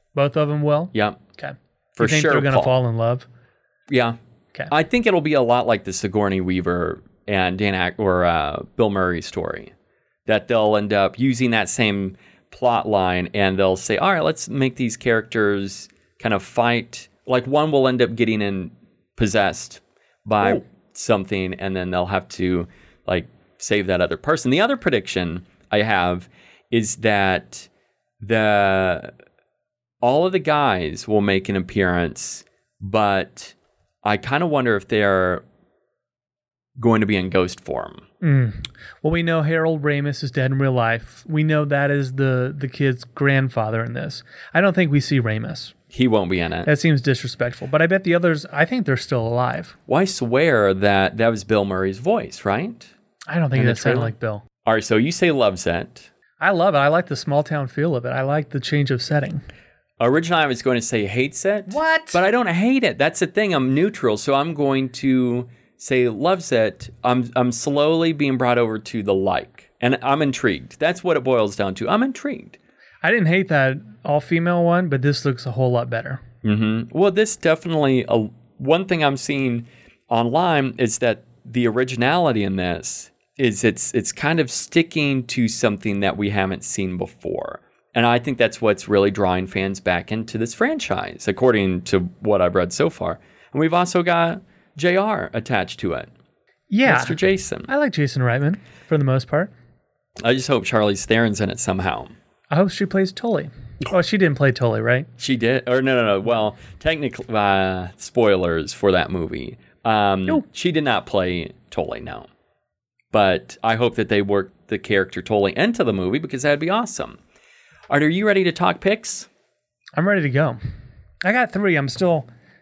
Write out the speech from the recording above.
both of them will. Yep. Okay. For you think sure, they're going to Paul. fall in love. Yeah. Okay. I think it'll be a lot like the Sigourney Weaver and Dan Ack or uh, Bill Murray story that they'll end up using that same plot line and they'll say, all right, let's make these characters kind of fight. Like one will end up getting in possessed by something and then they'll have to like save that other person. The other prediction I have is that the all of the guys will make an appearance, but I kind of wonder if they're going to be in ghost form. Mm. Well, we know Harold Ramis is dead in real life. We know that is the the kid's grandfather in this. I don't think we see Ramis. He won't be in it. That seems disrespectful. But I bet the others. I think they're still alive. Why swear that that was Bill Murray's voice, right? I don't think And the that sounded trailer? like Bill. All right, so you say love set. I love it. I like the small town feel of it. I like the change of setting. Originally, I was going to say hate set. What? But I don't hate it. That's the thing. I'm neutral, so I'm going to say love set. I'm I'm slowly being brought over to the like, and I'm intrigued. That's what it boils down to. I'm intrigued. I didn't hate that all female one, but this looks a whole lot better. Well, this definitely uh, one thing I'm seeing online is that the originality in this is it's it's kind of sticking to something that we haven't seen before. And I think that's what's really drawing fans back into this franchise, according to what I've read so far. And we've also got JR attached to it, Yeah, Mr. Jason. I like Jason Reitman for the most part. I just hope Charlie Theron's in it somehow. I hope she plays Tully. Oh, she didn't play Tully, right? She did, or no, no, no. Well, technically, uh, spoilers for that movie. Um, No. She did not play Tolly, no. But I hope that they work the character Tolly into the movie because that'd be awesome. Art, are you ready to talk picks? I'm ready to go. I got three. I'm still.